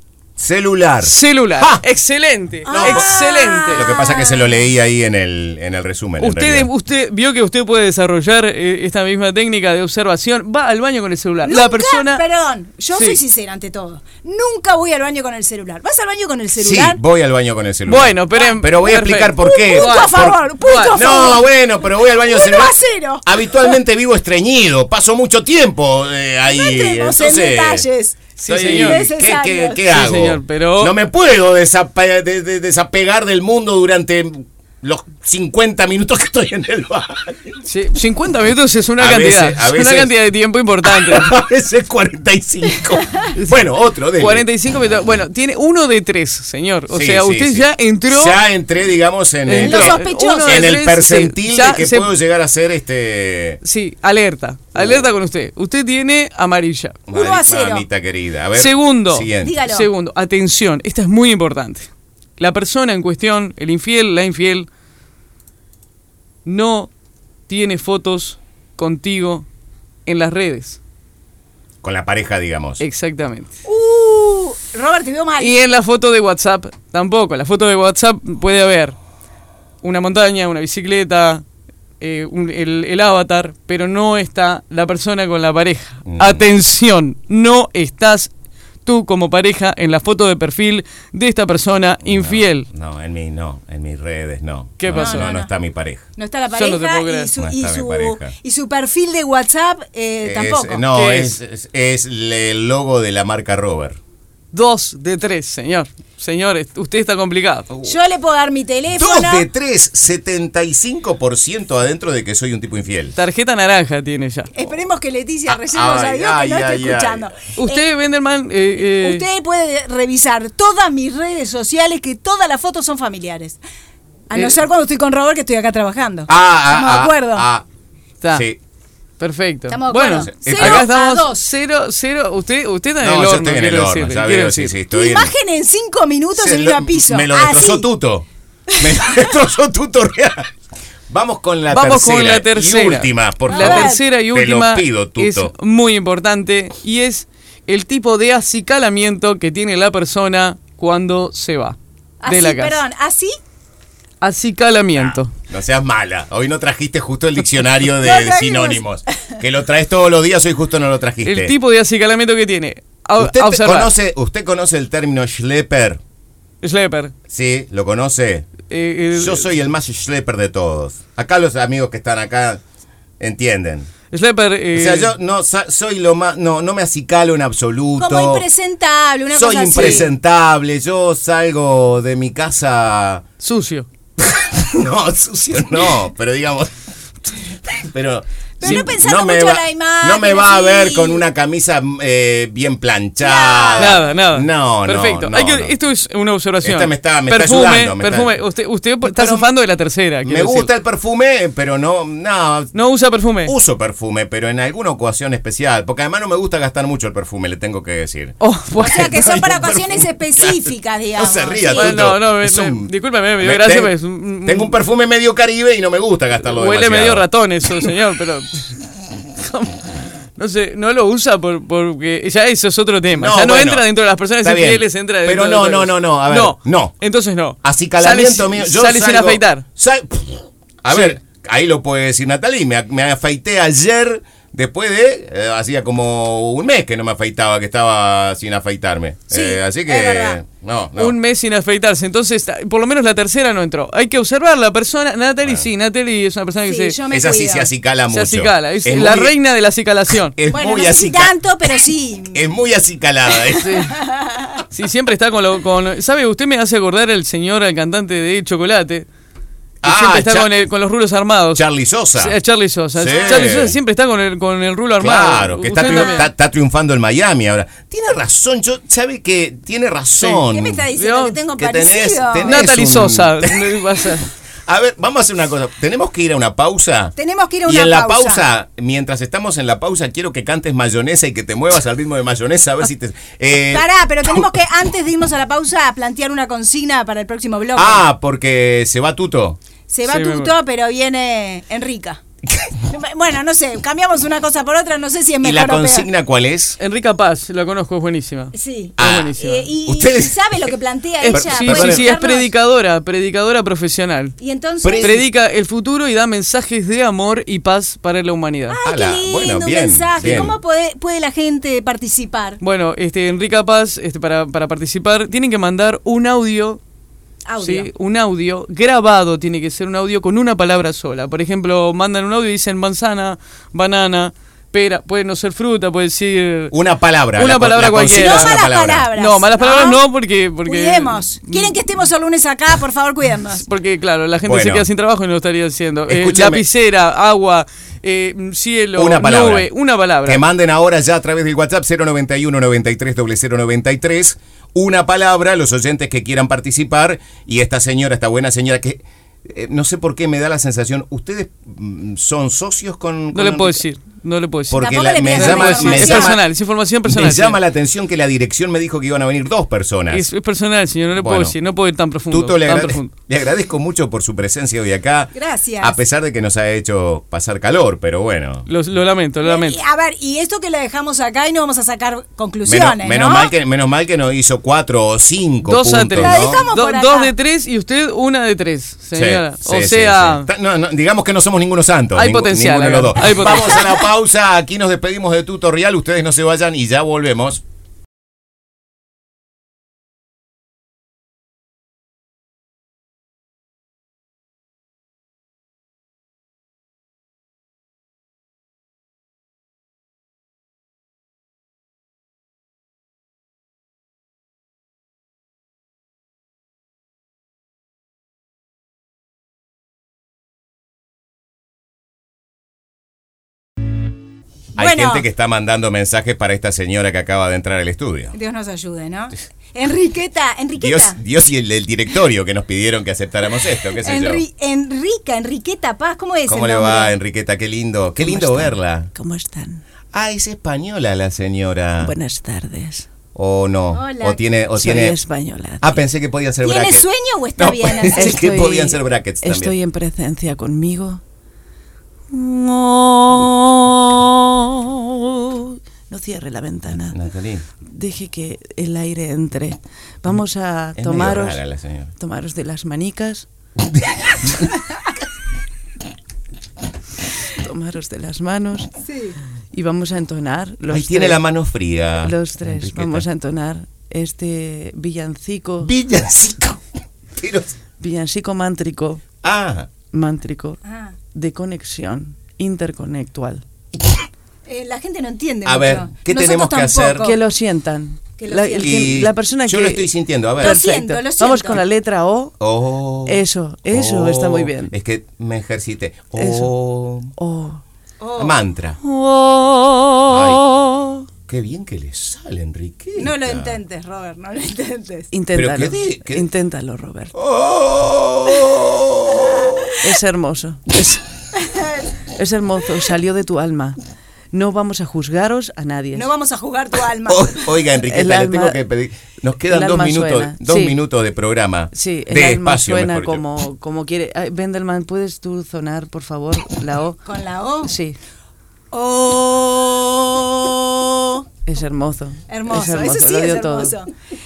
Celular. celular. ¡Ah! Excelente, No, excelente. Lo que pasa es que se lo leí ahí en el, en el resumen. en Usted, realidad. usted vio que usted puede desarrollar eh, esta misma técnica de observación. Va al baño con el celular. Nunca- la persona. Perdón, yo Sí. soy sincera ante todo. Nunca voy al baño con el celular. ¿Vas al baño con el Sí, celular? voy al baño con el celular. Bueno, pero. Pero voy a explicar por qué. Punto a Por- favor, punto a bueno, No, favor. bueno, pero voy al baño Uno celular. a cero. Habitualmente vivo estreñido, paso mucho tiempo eh, ahí. entremos en entonces, detalles. Sí, señor. ¿Qué, Innecesarios. qué- qué Sí, hago? señor, pero- No me puedo desape- de- de- desapegar del mundo durante los 50 minutos que estoy en el baño. Sí, 50 minutos es una A cantidad. veces- a es veces- una cantidad de tiempo importante. A veces 45. Bueno, otro de 45 minutos. Bueno, tiene uno de tres, señor. O Sí, sea, sí, usted sí. ya entró. Ya entré, digamos, en el, En los sospechosos. uno de en el tres, percentil sí, ya de que se- puedo llegar a ser este. Sí, alerta. Alerta con usted. Usted tiene amarilla. Uno Mami- a cero. Mamita querida. A ver, Segundo. siguiente. Diga- Dígalo. Segundo, atención, esta es muy importante. La persona en cuestión, el infiel, la infiel, no tiene fotos contigo en las redes. Con la pareja, digamos. Exactamente. Uh, Robert, te veo mal. Y en la foto de WhatsApp tampoco. En la foto de WhatsApp puede haber una montaña, una bicicleta, eh, un- el, el avatar, pero no está la persona con la pareja. Mm. Atención, no estás tú como pareja en la foto de perfil de esta persona infiel. No, en mí no. En mis redes no. ¿Qué No, pasó? No, no, No, no. está mi pareja. No está la Yo no te pareja, puedo creer. y, su, No y, está mi su, pareja. y su perfil de WhatsApp eh, Es- tampoco. no, ¿Qué es, es, es el logo de la marca Robert. Dos de tres, señor. Señores, usted está complicado. Yo le puedo dar mi teléfono. Dos de tres, 75% adentro de que soy un tipo infiel. Tarjeta naranja tiene ya. Esperemos que Leticia Reyes nos Ah, Ay, diga que no ay, esté ay, escuchando. ay. Usted, Venderman, eh, eh, Usted puede revisar todas mis redes sociales, que todas las fotos son familiares. A no Eh. ser cuando estoy con Robert, que estoy acá trabajando. Ah, Estamos ah, de acuerdo. ah, está. ah, sí. Perfecto. Estamos de bueno, eh, acuerdo. Cero acá a estamos dos. cero, cero. Usted, usted está en No, el yo horno. estoy en el quiero horno, decirle, ya quiero veo, sí, sí, decirle. Tu estoy en- imagen en cinco minutos Se se, lo- iba a piso. Ah, Me lo Así. destrozó Tuto. Me lo destrozó Tuto Real. Vamos con la Vamos tercera. con la tercera. Y última, por A favor. La tercera y última Te lo pido, es Tuto. muy importante y es el tipo de acicalamiento que tiene la persona cuando se va Así, de la casa. perdón, así. Acicalamiento. No seas mala. Hoy no trajiste justo el diccionario de No trajimos. sinónimos. Que lo traes todos los días, hoy justo no lo trajiste. El tipo de acicalamiento que tiene. A- ¿Usted, a te- observar. conoce, usted conoce el término schlepper. Schlepper. Sí, lo conoce. Eh, eh, Yo soy el más schlepper de todos. Acá los amigos que están acá entienden. Schlepper. O eh, sea, yo no sa- soy lo más. No, no me acicalo en absoluto. Como impresentable, una soy cosa impresentable. Yo salgo de mi casa. Sucio. No, sucio no, pero digamos. Pero. Pero no pensando mucho va, en la imagen, No me va a así. ver con una camisa eh, bien planchada. Nada, nada. No, no. Perfecto. no, Hay que- no. Esto es una observación. Esta me está- me está perfume, ayudando, me está- perfume. Usted, usted está Pero- zafando de la tercera. me quiero decir. gusta el perfume, pero no. No, No usa perfume. uso perfume, pero en alguna ocasión especial. Porque además no me gusta gastar mucho el perfume, le tengo que decir. Oh, bueno. O sea, que son para Hay un ocasiones perfume, específicas, digamos, No se ría, sí. Tuto. Bueno, no, me- Es me- un- discúlpame, me dio gracia, ten- pero es un- un- Tengo un perfume medio caribe y no me gusta gastarlo Huele medio demasiado. ratón eso, señor, pero. ¿Cómo? No sé, no lo usa por, porque ya eso es otro tema. No, ya no bueno. entra dentro de las personas Está bien. infieles, entra Pero dentro de no, otra no, cosa. no, no, a ver, no. Entonces no. Así calamiento mío. Yo sale sin salgo- afeitar. sal- a Sí. ver, ahí lo puede decir Natalie, me, me afeité ayer después de, eh, hacía como un mes que no me afeitaba, que estaba sin afeitarme. Sí, Eh, así es que, verdad. no, no. Un mes sin afeitarse. Entonces, ta- por lo menos la tercera no entró. Hay que observar la persona. Natalie, sí, Natalie es una persona que Sí, se, yo me Esa sí cuido. se acicala se mucho. Eh, acicala. Es, Es la muy- reina de la acicalación. Es Bueno, muy no sé si acica- tanto, pero sí. Es muy acicalada. ¿eh? Sí, siempre está con lo. Con, ¿Sabe? Usted me hace acordar el señor, el cantante de Chocolate. Que Ah, siempre está Cha- con, el- con los rulos armados. Charlie Sosa. Sí, eh, Charlie Sosa. Sí. Charlie Sosa siempre está con el, con el rulo armado. Claro, que está, Usted triun- también. está- está triunfando en Miami ahora. Tiene razón, yo sabe que tiene razón. ¿Qué me está diciendo? Dios, que tengo que tenés- parecido. tenés- Natalie es un- Sosa. no pasa. A ver, vamos a hacer una cosa. Tenemos que ir a una pausa. Tenemos que ir a Y una en la pausa. pausa. mientras estamos en la pausa, quiero que cantes mayonesa y que te muevas al ritmo de mayonesa. A ver si te. eh, Ah, Pará, pero tenemos que, antes de irnos a la pausa, plantear una consigna para el próximo bloque. Ah, porque se va Tuto. Se va Sí, me- Tuto, pero viene Enrica. bueno, no sé, cambiamos una cosa por otra, no sé si es ¿Y mejor la o peor. consigna cuál es? Enrica Paz, la conozco, es buenísima. Sí. Ah. es buenísima. Eh, y, Ustedes- Eh, y sabe lo que plantea Es- ella? ¿Puede sí, sí, sí, es explicarnos? predicadora, predicadora profesional. Y entonces... Pre- Predica el futuro y da mensajes de amor y paz para la humanidad. Ay, ah, qué Ala, lindo, bueno, un bien, mensaje. bien. ¿Cómo puede, puede la gente participar? Bueno, este, Enrica Paz, este, para, para participar, tienen que mandar un audio, Audio. ¿sí? un audio grabado, tiene que ser un audio con una palabra sola. Por ejemplo, mandan un audio y dicen manzana, banana, pera, puede no ser fruta, puede decir... Una palabra. Una la- palabra la consigna cualquiera. es una No malas palabra. palabras. No, malas ¿no? palabras no, porque... porque mm. Cuidemos. ¿Quieren que estemos el lunes acá? Por favor, cuidemos. Porque, claro, la gente se Bueno. queda sin trabajo y no lo estaría haciendo. Eh, Escúchame. lapicera, agua, eh, cielo, Una palabra. nube, una palabra. Que manden ahora ya a través del WhatsApp 091 93 0093. Una palabra, los oyentes que quieran participar. Y esta señora, esta buena señora que. eh, no sé por qué me da la sensación. ¿Ustedes mm, son socios con.? no con le Enrique? puedo decir, no le puedo decir. Porque Tampoco la- le me pidas llama, información. me es llama- personal, es información personal. me sí. llama la atención que la dirección me dijo que iban a venir dos personas. es, es personal, señor, no le puedo Bueno. decir, no puedo ir tan profundo. Tuto, le, tan agrade- profundo. le agradezco mucho por su presencia hoy acá. Gracias. A pesar de que nos ha hecho pasar calor, pero bueno. Lo, lo lamento, lo Y, lamento. a ver, y esto que le dejamos acá y no vamos a sacar conclusiones, Menos, menos ¿no? mal que, menos mal que nos hizo cuatro o cinco. Dos a puntos, tres. La ¿no? dejamos Do- por acá. dos de tres y usted una de tres, Sí, señora. sí, o sí, sea, sí. Ta- no, no, digamos que no somos ninguno santo. Hay ningú- potencial ninguno de acá, los dos. hay Vamos potencial. a la pausa. Aquí nos despedimos de tutorial. Ustedes no se vayan y ya volvemos. Hay Bueno. gente que está mandando mensajes para esta señora que acaba de entrar al estudio. Dios nos ayude, ¿no? Enriqueta, Dios, Enriqueta. Dios y el, el directorio que nos pidieron que aceptáramos esto, qué sé yo. Enri- Enrica, Enriqueta Paz, ¿cómo es? ¿Cómo el le nombre? va, Enriqueta? Qué lindo, qué lindo verla. ¿Cómo están? Ah, es española la señora. Buenas tardes. O no. Hola. O tiene, Ah. o Soy tiene. española. Ah, pensé que podía ser ¿Tiene brackets. sueño o está bien así? pensé que podían ser brackets también. Estoy en presencia conmigo. No cierre la ventana. Natalie. Deje que el aire entre. Vamos a Es medio tomaros, rara la señora. tomaros de las manicas. tomaros de las manos Sí. y vamos a entonar los Ahí tiene tres- la mano fría. los tres. Ah, Enriqueta. Vamos a entonar este villancico, Villancico. Pero. villancico mántrico, Ah. mántrico. Ah, de conexión interconectual. eh, la gente no entiende. A mucho. ver, ¿qué tenemos que hacer? Que lo sientan. Que lo la, el Y que- la persona yo que... lo estoy sintiendo, a ver. Lo siento, lo Vamos siento. con la letra O. Oh. Eso, eso Oh. está muy bien. Es que me ejercité. Oh. Eso. O. Oh. Mantra. O. Qué bien que le sale, Enrique. No lo intentes, Robert, no lo intentes. Inténtalo. Pero que di- que- Inténtalo, Robert. Oh. Es hermoso. Es, es hermoso. Salió de tu alma. No vamos a juzgaros a nadie. No vamos a jugar tu alma. O- Oiga, Enriqueta, El le alma- tengo que pedir. Nos quedan el dos alma minutos, suena. dos Sí. minutos de programa. Sí, el de alma espacio, suena mejor dicho. como, como quiere. Ay, Bendelman, ¿puedes tú zonar, por favor, la O? Con la O. Sí. O. Es hermoso. Hermoso, eso sí lo es dio hermoso. todo.